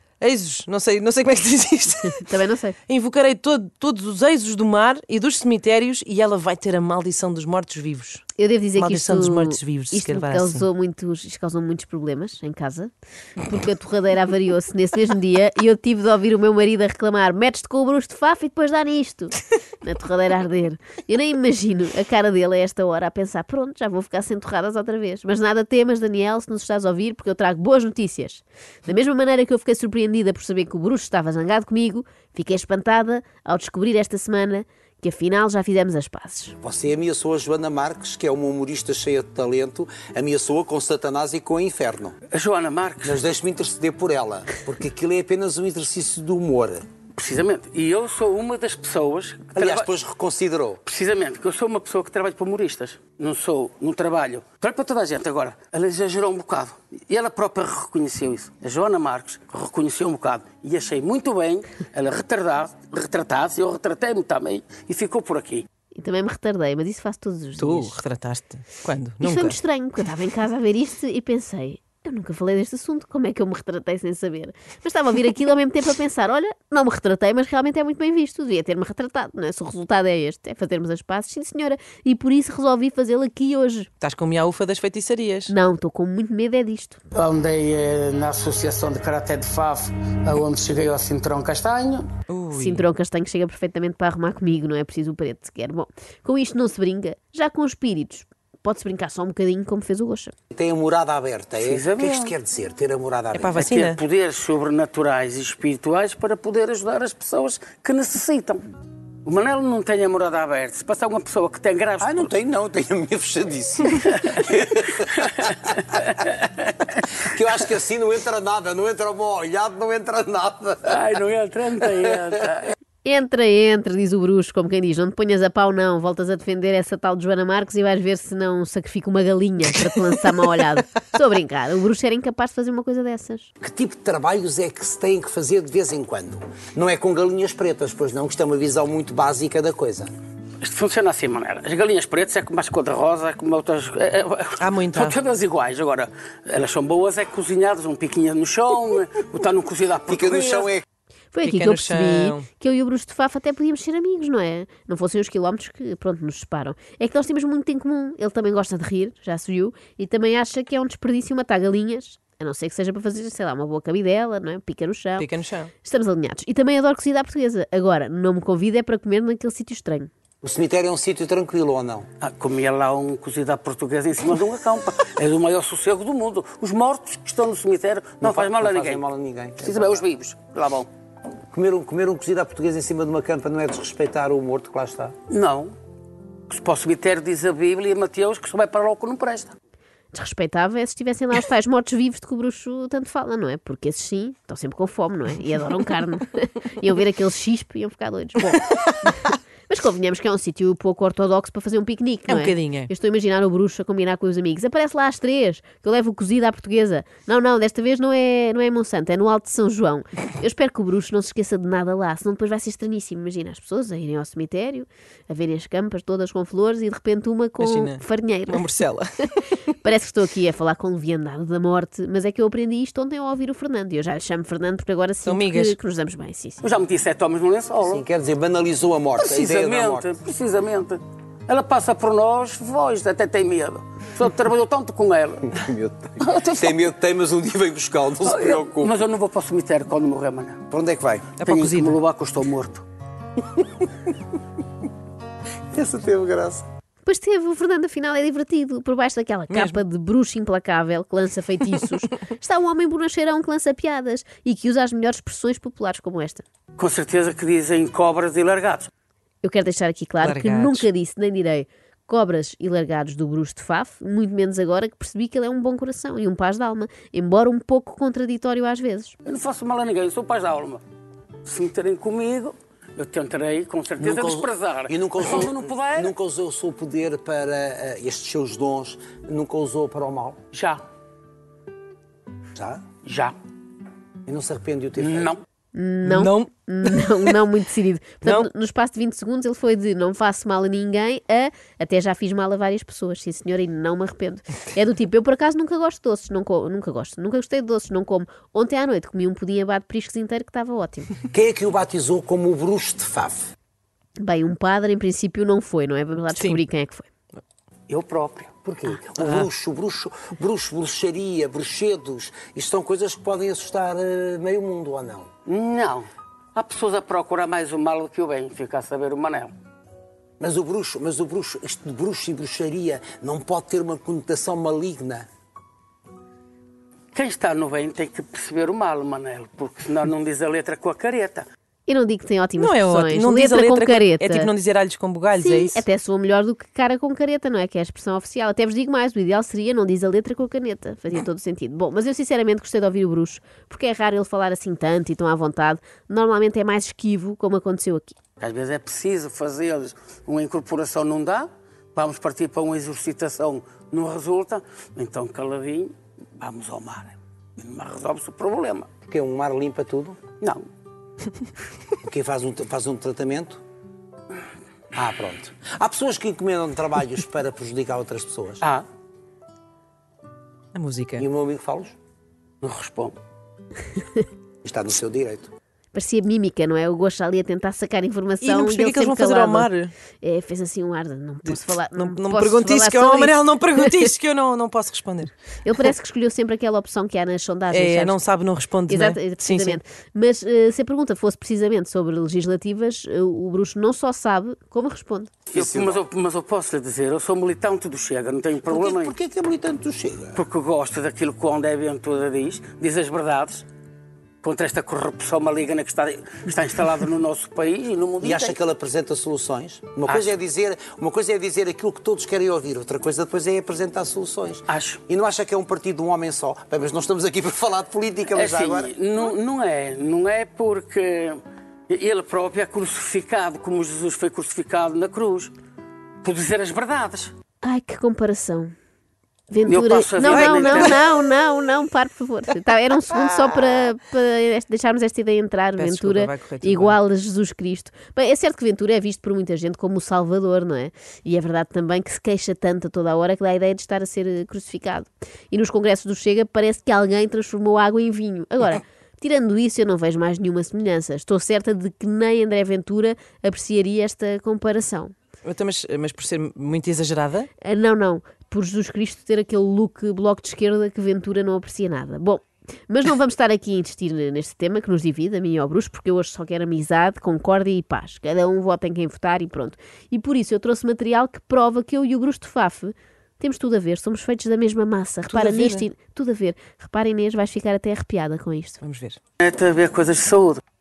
exus, não sei, não sei como é que se diz isto. Também não sei. Invocarei todo- todos os eixos do mar e dos cemitérios e ela vai ter a maldição dos mortos-vivos. Eu devo dizer que isto, Maldição dos mortos-vivos, se isto me escrevar causou muitos, isto causou muitos problemas em casa, porque a torradeira avariou-se nesse mesmo dia e eu tive de ouvir o meu marido a reclamar: metes-te com o bruxo de fafo e depois dá nisto, na torradeira a arder. Eu nem imagino a cara dele a esta hora a pensar: pronto, já vou ficar sem torradas outra vez. Mas nada temas, Daniel, se nos estás a ouvir, porque eu trago boas notícias. Da mesma maneira que eu fiquei surpreendida por saber que o bruxo estava zangado comigo, fiquei espantada ao descobrir esta semana que afinal já fizemos as pazes. Você ameaçou a Joana Marques, que é uma humorista cheia de talento, ameaçou-a com Satanás e com o Inferno. A Joana Marques, Mas deixe-me interceder por ela, porque aquilo é apenas um exercício de humor. precisamente, e eu sou uma das pessoas que Aliás, traba- depois reconsiderou. Precisamente, que eu sou uma pessoa que trabalha para humoristas. Não sou, não trabalho. Trabalho para toda a gente agora. Ela exagerou um bocado. E ela própria reconheceu isso. A Joana Marques reconheceu um bocado. E achei muito bem ela retardar, retratar-se. Eu retratei-me também e ficou por aqui. E também me retardei, mas isso faço todos os Tu dias. retrataste? Quando? Isto foi Nunca. muito estranho, porque eu estava em casa a ver isto e pensei, eu nunca falei deste assunto, como é que eu me retratei sem saber? Mas estava a ouvir aquilo ao mesmo tempo a pensar, olha, não me retratei, mas realmente é muito bem visto, devia ter-me retratado, não é? Se o resultado é este, é fazermos as pazes, sim senhora, e por isso resolvi fazê-lo aqui hoje. Estás com a miaufa das feitiçarias. Não, estou com muito medo é disto. Andei eh, na Associação de Karaté de Faf, onde cheguei ao cinturão castanho. Ui. Cinturão castanho chega perfeitamente para arrumar comigo, não é preciso o preto sequer. Bom, com isto não se brinca, já com espíritos, pode-se brincar só um bocadinho como fez o Goxa. Tem a morada aberta, é? Precisa O que é que ver. isto quer dizer, ter a morada É para a aberta? Ter vacina. poderes sobrenaturais e espirituais para poder ajudar as pessoas que necessitam. O Manel não tem a morada aberta. Se passar uma pessoa que tem graves Ah, não tenho não, tenho a minha fechadíssima. que eu acho que assim não entra nada, não entra bom olhado, não entra nada. Ai, não entra, não tem, entra. Entra, entra, diz o bruxo, como quem diz, não te ponhas a pau não, voltas a defender essa tal de Joana Marques e vais ver se não sacrifica uma galinha para te lançar mal olhado. Estou a brincar, o bruxo era incapaz de fazer uma coisa dessas. Que tipo de trabalhos é que se têm que fazer de vez em quando? Não é com galinhas pretas, pois não, que isto é uma visão muito básica da coisa. Isto funciona assim, Manel. As galinhas pretas é como as cor-de-rosa, é como outras. é- é- Há muito, Tá. São há. todas iguais. Agora, elas são boas, é cozinhadas, um piquinho no chão, botar num cozido à Fica no portuguesa. chão é Foi aqui Fica que eu no percebi chão. que eu e o Bruxo de Fafa até podíamos ser amigos, não é? Não fossem os quilómetros que, pronto, nos separam. É que nós temos muito em comum. Ele também gosta de rir, já se viu, e também acha que é um desperdício matar galinhas, a não ser que seja para fazer, sei lá, uma boa cabidela, não é? Pica no chão. Fica no chão. Estamos alinhados. E também adoro cozida à portuguesa. Agora, não me convida é para comer naquele sítio estranho. O cemitério é um sítio tranquilo ou não? Ah, comia lá um cozido à portuguesa em cima de uma campa. É do maior sossego do mundo. Os mortos que estão no cemitério não, faz mal não a ninguém. Fazem mal a ninguém. Precisa bem, os vivos. Lá vão. Comer um, comer um cozido à portuguesa em cima de uma campa não é desrespeitar o morto que lá está? Não. Que Se para o cemitério diz a Bíblia e Mateus que se vai para lá o que não presta. Desrespeitável é se estivessem lá os tais mortos-vivos de que o bruxo tanto fala, não é? Porque esses sim estão sempre com fome, não é? E adoram carne. iam ver aquele chispe e iam ficar doidos. Bom, mas convenhamos que é um sítio pouco ortodoxo para fazer um piquenique, É não um é? bocadinho, é. Eu estou a imaginar o bruxo a combinar com os amigos. Aparece lá às três, que eu levo o cozido à portuguesa. Não, não, desta vez não é, não é em Monsanto, é no Alto de São João. Eu espero que o bruxo não se esqueça de nada lá, senão depois vai ser estranhíssimo. Imagina as pessoas a irem ao cemitério, a verem as campas todas com flores e de repente uma com Imagina. farinheira. Uma morcela. Parece que estou aqui a falar com leviandade da morte, mas é que eu aprendi isto ontem ao ouvir o Fernando. E eu já lhe chamo Fernando porque agora sim amigas. que, que nos damos bem. Sim, sim. Eu já meti sete homens no lençol. Sim, quer dizer, banalizou a morte, a ideia da Precisamente, morte. precisamente. Ela passa por nós, voz, até tem medo. Só trabalhou tanto com ela. Tem medo, tem. tem medo, tem, mas um dia vem buscá-lo, não se preocupe. Mas eu não vou para o cemitério quando morrer, mané. Para onde é que vai? É para a Tenho que cozinha. me levar que eu estou morto. Essa teve graça. Pois teve, o Fernando afinal é divertido. Por baixo daquela capa de bruxo implacável que lança feitiços, está um homem bonacheirão que lança piadas e que usa as melhores expressões populares como esta. Com certeza que dizem cobras e largados. Eu quero deixar aqui claro que Largados. nunca disse nem direi cobras e largados do bruxo de Faf, muito menos agora que percebi que ele é um bom coração e um paz de alma, embora um pouco contraditório às vezes. Eu não faço mal a ninguém, eu sou paz da alma. Se meterem comigo, eu tentarei com certeza desprezar. E nunca Mas usou, quando eu não puder, nunca usou o seu poder para eh, estes seus dons, nunca usou para o mal, já, já? já, E não se arrepende de o ter feito? não. Não. Não. Não, não muito decidido. Portanto, no espaço de 20 segundos ele foi de não faço mal a ninguém a até já fiz mal a várias pessoas, sim senhor, e não me arrependo. É do tipo, eu por acaso nunca gosto de doces, não co- nunca gosto, nunca gostei de doces, não como. Ontem à noite comi um pudim abado de priscos inteiro que estava ótimo. Quem é que o batizou como o bruxo de Faf? Bem, um padre em princípio não foi, não é? Vamos lá descobrir quem é que foi. Eu próprio. Porquê? Ah, O bruxo, bruxo, bruxo, bruxaria, bruxedos, isto são coisas que podem assustar eh, meio mundo ou não? Não. Há pessoas a procurar mais o mal do que o bem, fica a saber o Manel. Mas o bruxo, mas o bruxo, isto de bruxo e bruxaria não pode ter uma conotação maligna. Quem está no bem tem que perceber o mal, Manel, porque senão não diz a letra com a careta. Eu não digo que tem ótimas Não é expressões. ótimo. Não letra diz a letra. com careta. É tipo não dizer alhos com bugalhos, Sim, é isso? até soa melhor do que cara com careta, não é? Que é a expressão oficial. Até vos digo mais, o ideal seria não diz a letra com a caneta. Fazia todo o sentido. Bom, mas eu sinceramente gostei de ouvir o bruxo, porque é raro ele falar assim tanto e tão à vontade. Normalmente é mais esquivo, como aconteceu aqui. Às vezes é preciso fazer uma incorporação, não dá. Vamos partir para uma exercitação, não resulta. Então, caladinho, vamos ao mar. Mas resolve-se o problema. Porque um mar limpa tudo. Não. Quem faz um, faz um tratamento? Ah, pronto. Há pessoas que encomendam trabalhos para prejudicar outras pessoas. Ah, A é. música. E o meu amigo fala-os. não respondo. Está no seu direito. Parecia mímica, não é? O gosto ali a tentar sacar informação. E não percebi o ele que é que eles vão sempre fazer ao calado. mar. É, fez assim um ar de não posso falar. Não, não me posso pergunte falar isso, que eu, sobre Amarelo, isso. não pergunte isso, que eu não, não posso responder. Ele parece que escolheu sempre aquela opção que há nas sondagens. É, sabes? não sabe, não responde. não é? Exato, Sim, sim. precisamente. Mas eh, se a pergunta fosse precisamente sobre legislativas, eh, o bruxo não só sabe, como responde. Eu- mas, é? eu, mas eu posso lhe dizer, eu sou militante do Chega, não tenho Porquê, problema nenhum. porquê que é militante do Chega? Porque gosto daquilo que o André Ventura diz, diz as verdades contra esta corrupção maligna que está, está instalada no nosso país e no mundo E acha inteiro. que ele apresenta soluções? Uma coisa, é dizer, uma coisa é dizer aquilo que todos querem ouvir, outra coisa depois é apresentar soluções. Acho. E não acha que é um partido de um homem só? Bem, mas nós estamos aqui para falar de política, É mas já assim, agora. não, não é, não é porque ele próprio é crucificado, como Jesus foi crucificado na cruz, por dizer as verdades. Ai, que comparação. Ventura. passo a Não, vida não, na não, internet. não, não, não, pare, por favor. Tá, era um segundo só para, para este- deixarmos esta ideia entrar. Peço Ventura desculpa, vai correr tudo igual a Jesus Cristo. Bem, é certo que Ventura é visto por muita gente como o Salvador, não é? E é verdade também que se queixa tanto a toda a hora que dá a ideia de estar a ser eh, crucificado. E nos congressos do Chega parece que alguém transformou água em vinho. Agora. Tirando isso, eu não vejo mais nenhuma semelhança. Estou certa de que nem André Ventura apreciaria esta comparação. Então, Mas, mas por ser muito exagerada, Ah, Não, não. Por Jesus Cristo ter aquele look bloco de esquerda que Ventura não aprecia nada. Bom, mas não vamos estar aqui a insistir ne- neste tema que nos divide, a mim e ao Bruxo, porque eu hoje só quero amizade, concórdia e paz. Cada um vota em quem votar e pronto. E por isso eu trouxe material que prova que eu e o Bruxo de Faf temos tudo a ver, somos feitos da mesma massa. Repara a ver, é? nisto e... Tudo a ver. Repara, Inês, vais ficar até arrepiada com isto. vamos ver. É ter a ver coisas de saúde.